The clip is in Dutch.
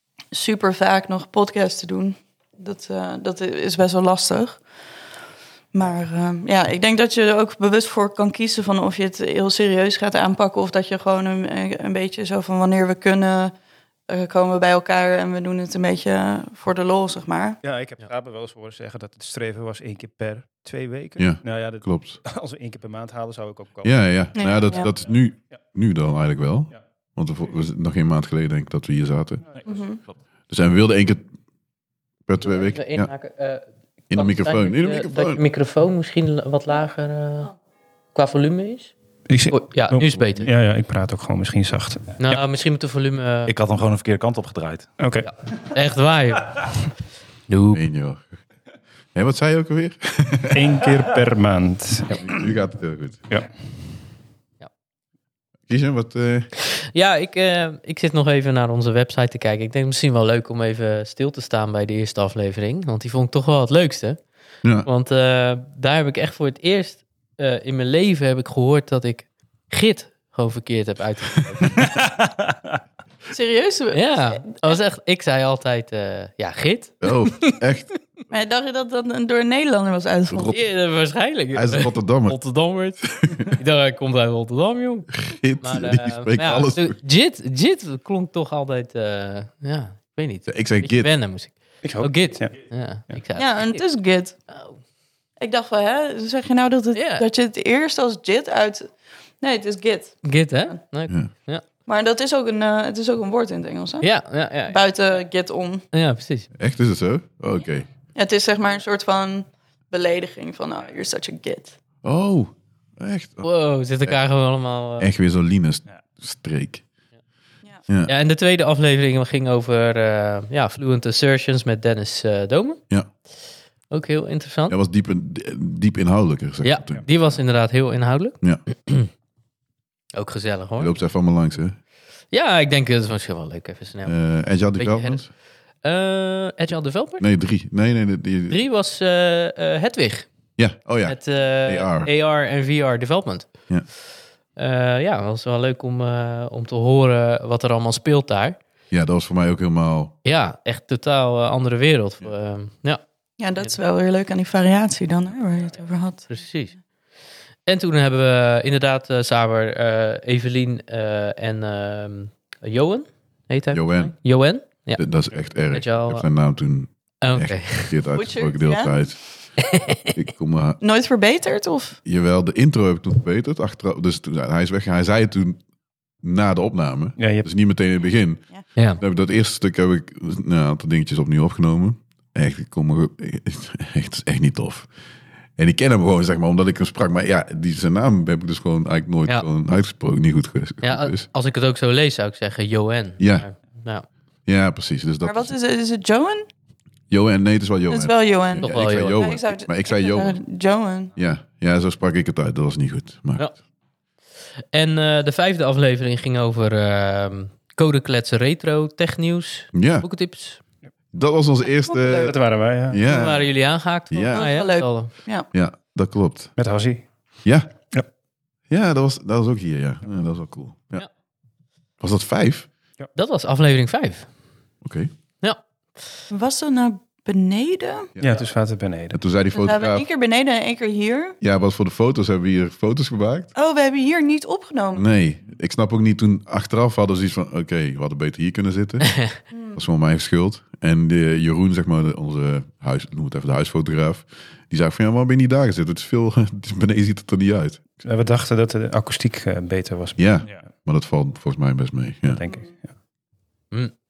super vaak nog podcast te doen, dat, eh, dat is best wel lastig. Maar ehm, ja, ik denk dat je er ook bewust voor kan kiezen van of je het heel serieus gaat aanpakken. Of dat je gewoon een, een beetje zo van wanneer we kunnen, eh, komen we bij elkaar en we doen het een beetje voor de lol, zeg maar. Ja, ik heb Faber wel eens horen zeggen dat het streven was één keer per twee weken. Ja, nou ja, dat, Klopt. als we één keer per maand halen, zou ik ook komen. Ja, ja. Nee, nou, ja, dat, ja. dat is nu, Ja. nu dan eigenlijk wel. Ja. Want we vo- we zitten nog geen maand geleden denk ik dat we hier zaten. Nee, Mhm. klopt. Dus en we wilden één keer per twee Even weken. Ja, eh, inhaken, eh, in de kan het microfoon. zijn In de dat je- Dat je microfoon. microfoon misschien la- wat lager eh, qua volume is. Ik zie- Oh, ja, nu is het beter. Ja, ja, ik praat ook gewoon misschien zacht. Nou, misschien moet de volume... eh, Ik had hem gewoon een verkeerde kant op gedraaid. Oké. Echt waar, joh. Doe. Nee, joh. Hé, wat zei je ook alweer? Eén keer per maand. Ja. Nu gaat het heel goed. Ja. Ja. Kiezen, wat... eh, Ja, ik, eh, ik zit nog even naar onze website te kijken. Ik denk misschien wel leuk om even stil te staan bij de eerste aflevering. Want die vond ik toch wel het leukste. ja. Want eh, daar heb ik echt voor het eerst eh, in mijn leven heb ik gehoord dat ik git gewoon verkeerd heb uitgesproken. Serieus? ja, dat was echt, ik zei altijd, eh, ja, git. Oh, echt. Maar dacht je dat dat een- door een Nederlander was uitgevonden? Rot- Ja, waarschijnlijk. Hij is een Rotterdammer. Rotterdammer. ik dacht, hij komt uit Rotterdam, jong. Git, Maar, eh, die spreekt maar ja, alles zo- goed. Jit, Jit klonk toch altijd, eh, ja, ik weet niet. Ik zei Beetje git. wennen moest ik. Ik Oh, Git. Ja. Ja. Ik zei, Ja, en het is Git. Oh. Ik dacht van, hè, zeg je nou dat, het, Ja. dat je het eerst als JIT uit... Nee, het is Git. Git, hè? Nee. Ja. Maar dat is ook een, eh, het is ook een woord in het Engels, hè? Ja, ja, ja, ja. Buiten Git om. Ja, precies. Echt, is het zo? Oh, Oké. Het is zeg maar een soort van belediging van, oh, you're such a Git. Oh, echt. Wow, zit elkaar gewoon allemaal... eh. Echt weer zo'n Ja. Linus-streek. Ja. Ja. Ja, en de tweede aflevering ging over eh, ja, Fluent Assertions met Dennis eh Domen. Ja. Ook heel interessant. Dat was diep, diep inhoudelijker, zeg Ja, maar toen. die was inderdaad heel inhoudelijk. Ja. Ook gezellig, Je hoor. loopt even allemaal langs, hè? Ja, ik denk dat het misschien wel leuk even snel. Eh en Jaddy Beetje Kalmans? Eh Agile Developer? Nee, drie. Nee, nee, nee. Die, Drie was eh eh, Hedwig. Ja, oh ja. Het eh, AR. AR. en VR development. Ja. Eh, ja, was wel leuk om, eh, om te horen wat er allemaal speelt daar. Ja, dat was voor mij ook helemaal... Ja, echt totaal eh, andere wereld. Ja. ja, Ja, dat is wel weer leuk aan die variatie dan, hè, waar je het over had. precies. En toen hebben we inderdaad eh, Saber, eh, Evelien eh, en ehm, Johan, heet hij? Joanne. Johan. Ja. Dat dat is echt erg. Met jou- eh. Ik heb zijn naam toen Oké. verkeerd uitgesproken de Butcher, hele tijd. ik kom maar... Nooit verbeterd, of? Jawel, de intro heb ik toen verbeterd. Achteraf, dus toen, hij is weg. Hij zei het toen na de opname. Ja, je hebt Dus niet meteen in het begin. Ja. Dan heb ik dat eerste stuk heb ik nou, een aantal dingetjes opnieuw opgenomen. Echt, ik kom er, echt, het is echt niet tof. En ik ken hem gewoon, zeg maar, omdat ik hem sprak. Maar ja, die, zijn naam heb ik dus gewoon eigenlijk nooit Ja. gewoon uitgesproken. Niet goed geweest. ja, eh, Ja, dus. a- als ik het ook zo lees, zou ik zeggen Johan. Ja. Maar, nou, ja, precies. Dus dat Maar wat is het? Is het Johan? Johan, nee, het is wel Johan. Het is wel Johan. Toch Ja, wel ik zei Johan. Johan. Nee, ik zou- maar ik zei Johan. Johan. Ja. ja, zo sprak ik het uit. Dat was niet goed. Maar Ja. En eh, de vijfde aflevering ging over ehm codekletsen retro, technieuws, ja, boekentips. dat was onze Dat eerste... waren wij, ja. Toen Ja, waren jullie aangehaakt. Ja. volgens mij, hè? Dat is wel Alle. ja dat klopt. Met Hassie. Ja. Ja. Ja, dat was, dat was ook hier, ja. Ja, Dat was wel cool. Ja. Ja. Was dat vijf? Dat was aflevering 5. Oké. Was dat naar beneden? Ja, dus vaten beneden. En toen zei die Dus we hebben fotograaf... één keer beneden en één keer hier. Ja, wat voor de foto's hebben we hier foto's gemaakt? Oh, we hebben hier niet opgenomen. Nee, ik snap ook niet. Toen achteraf hadden ze iets van... Oké, we hadden beter hier kunnen zitten. dat is wel mijn schuld. En de Jeroen, zeg maar, de- onze huis... Noem het even de huisfotograaf. Die zei van... Ja, waarom ben je niet daar gezeten? Het is veel... het is- beneden ziet het er niet uit. Eh, We dachten dat de akoestiek eh, beter was, Ja, Oh, Ja. maar dat valt volgens mij best mee. Ja. denk ik. Ja.